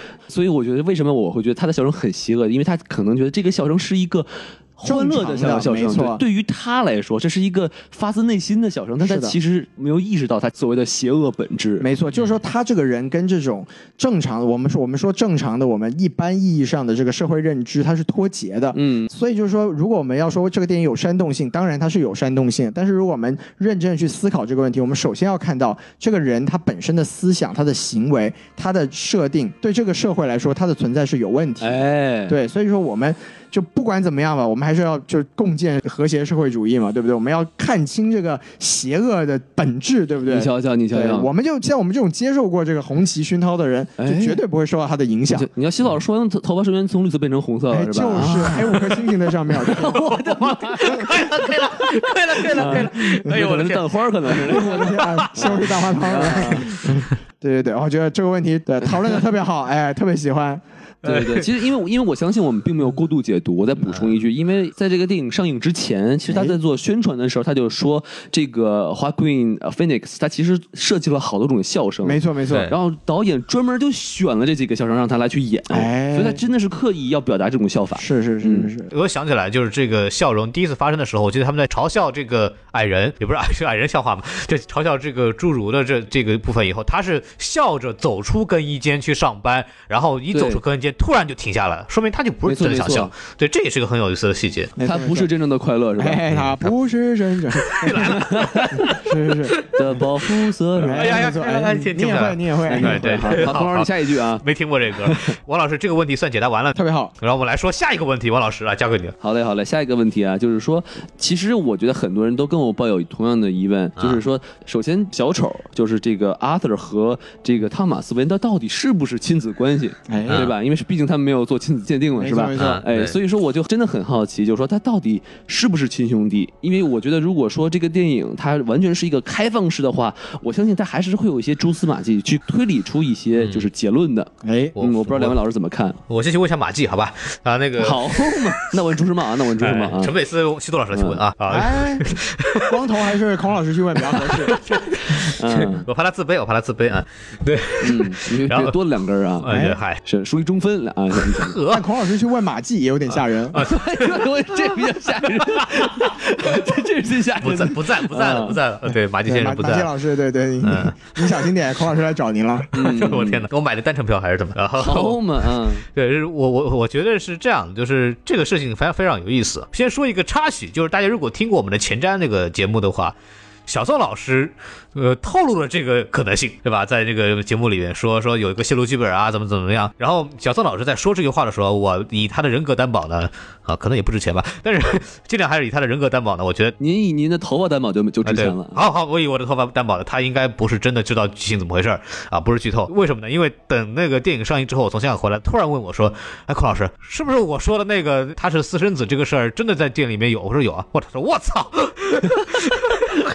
所以我觉得为什么我会觉得他的笑声很邪恶，因为他可能觉得这个笑声是一个。欢乐正常小的小没生，错对对于他来说，这是一个发自内心的小生，但他是的其实没有意识到他所谓的邪恶本质。没错，就是说他这个人跟这种正常的，我们说我们说正常的，我们一般意义上的这个社会认知，它是脱节的。嗯，所以就是说，如果我们要说这个电影有煽动性，当然它是有煽动性，但是如果我们认真地去思考这个问题，我们首先要看到这个人他本身的思想、他的行为、他的设定，对这个社会来说，他的存在是有问题的。哎，对，所以说我们就不管怎么样吧，我们还是要就共建和谐社会主义嘛，对不对？我们要看清这个邪恶的本质，对不对？你瞧瞧，你瞧对，瞧，我们就像我们这种接受过这个红旗熏陶的人，哎就绝对不会受到他的影响。就你要洗澡说完头头发瞬间从绿色变成红色哎，了，就是吧？啊是，哎，五颗星星在上面，我的妈！可以了，可以哎了，可以了，可以了，可以了！哎呦我可的能天！蛋花可能是那个。我的天啊，西红柿大花汤。对对对，哦我觉得这个问题对讨论的特别好，哎，特别喜欢。对对，其实因为我因为我相信我们并没有过度解读，我再补充一句，因为在这个电影上映之前，其实他在做宣传的时候，他就说这个花 Queen Phoenix，他其实设计了好多种笑声，没错没错，对然后导演专门就选了这几个笑声让他来去演，哎所以他真的是刻意要表达这种笑法。是是是是是，我想起来，就是这个笑容第一次发生的时候，我记得他们在嘲笑这个矮人，也不是矮是矮人笑话嘛，就嘲笑这个侏儒的这这个部分以后，他是笑着走出更衣间去上班，然后一走出更衣间，突然就停下来了，说明他就不是真的想笑没错。对，这也是个很有意思的细节。没错他不是。真正的快嗯乐，是没吧错？哎，他不是真正， 是是 是，的保护色哎染。呀呀没错哎呀哎听你也听不会，来你也会，你也对会对好，对好童老师，你下一句啊。没听过这 歌，王老师这个问题算解答完了，特别好。然后我们来说下一个问题，王老师啊，交给你了。好嘞，好嘞，下一个问题啊，就是说，其实我觉得很多人都跟我抱有同样的疑问，就是说，首先小丑就是这个 Arthur 和这个汤马斯·韦恩，他到底是不是亲子关系，哎对吧？因为是毕竟他们没有做亲子鉴定嘛，没是错吧没？错啊哎，对所以说我就真的很好奇，就是说他到底是不是亲兄弟？因为我觉得，如果说这个电影它完全是一个开放式的话，我相信它还是会有一些蛛丝马迹去推理出一些就是结论的。哎，我嗯，我不知道两位老师怎么看。我先去问一下马季，好吧？啊，那个好 嘛，那我问朱时茂啊，那我问朱时茂哎啊。陈佩斯、西多老师去问啊啊，哎，光头还是孔老师去问比较合适。 嗯，我怕他自卑，我怕他自卑啊。对，嗯，你然后别多了两根儿啊，哎，嗨，是属于中分了啊。但孔老师去问马季也有点吓人。啊我这比较吓人，这这是最吓不人在的。不在不在了嗯不在了，呃对，马季对先马生不马季在了。老师，对对，你嗯你 小心点，孔老师来找您了。 我天哪！我买的单程票还是怎么着？嗯好嘛，嗯， 对，是我我我觉得是这样，就是这个事情非常非常有意思。先说一个插曲，就是大家如果听过我们的前瞻那个节目的话，小宋老师呃透露了这个可能性，对吧？在这个节目里面说说有一个泄露剧本啊，怎么怎么样。然后小宋老师在说这句话的时候，我以他的人格担保呢，啊，可能也不值钱吧，但是 尽量还是以他的人格担保呢，我觉得您以您的头发担保就就值啊，对，钱了。好好，我以我的头发担保了，他应该不是真的知道剧情怎么回事儿啊，不是剧透。为什么呢？因为等那个电影上映之后，我从香港回来，突然问我说：“哎，孔老师，是不是我说的那个他是私生子这个事儿真的在电影里面有？”我说有啊。我他说我操！